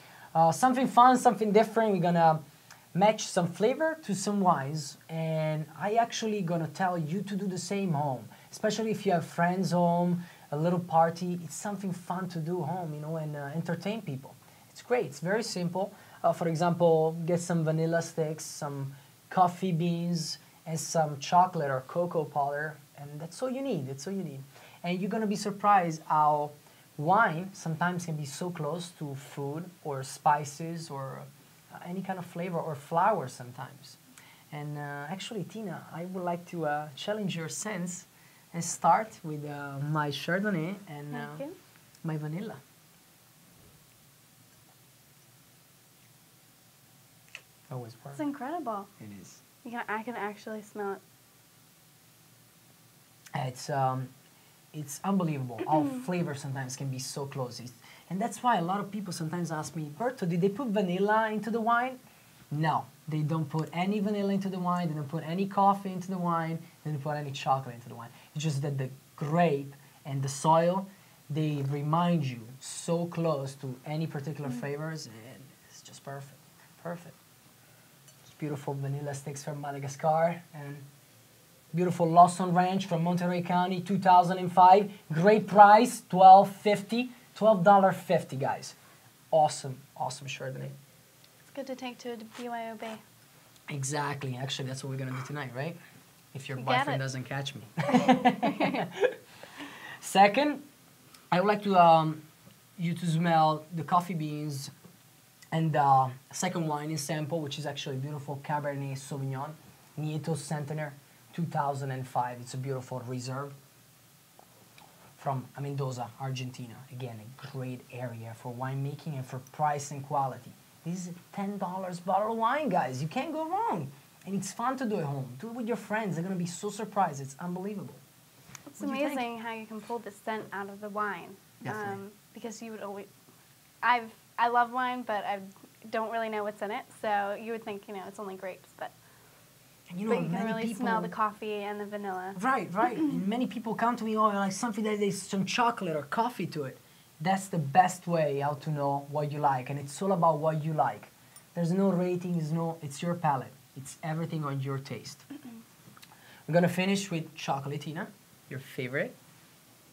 Uh, something fun, something different. We're gonna match some flavor to some wines, and I actually gonna tell you to do the same home, especially if you have friends home, a little party. It's something fun to do home, you know, and uh, entertain people. It's great. It's very simple. Uh, for example, get some vanilla sticks, some coffee beans, and some chocolate or cocoa powder, and that's all you need. That's all you need. And you're gonna be surprised how wine sometimes can be so close to food or spices or any kind of flavor or flour sometimes. And uh, actually, Tina, I would like to uh, challenge your sense and start with uh, my Chardonnay and uh, my vanilla. Always work. It's incredible. It is. You can, I can actually smell it. It's um, it's unbelievable how flavor sometimes can be so close. It's- and that's why a lot of people sometimes ask me, Berto, did they put vanilla into the wine? No, they don't put any vanilla into the wine. They don't put any coffee into the wine. They don't put any chocolate into the wine. It's just that the grape and the soil, they remind you so close to any particular mm-hmm. flavors, and it's just perfect. Perfect. It's beautiful vanilla sticks from Madagascar and beautiful Lawson Ranch from Monterey County, 2005. Great price, 12.50, $12.50, guys. Awesome, awesome Chardonnay. It's good to take to a BYOB. Exactly. Actually, that's what we're gonna do tonight, right? If your You boyfriend doesn't catch me. Second, I would like to um, you to smell the coffee beans and the second wine in sample, which is actually beautiful Cabernet Sauvignon, Nieto Senetiner, 2005. It's a beautiful reserve from Mendoza, Argentina. Again, a great area for winemaking and for price and quality. This is $10 bottle of wine, guys. You can't go wrong. And it's fun to do at home. Do it with your friends. They're going to be so surprised. It's unbelievable. It's What do you amazing how you can pull the scent out of the wine. Um, because you would always, I've I love wine, but I don't really know what's in it. So you would think you know it's only grapes, but And you know, but you can really people, smell the coffee and the vanilla. Right, right. and many people come to me, oh, like something that is some chocolate or coffee to it. That's the best way how to know what you like, and it's all about what you like. There's no ratings, no. It's your palate. It's everything on your taste. We're gonna finish with chocolatina, your favorite.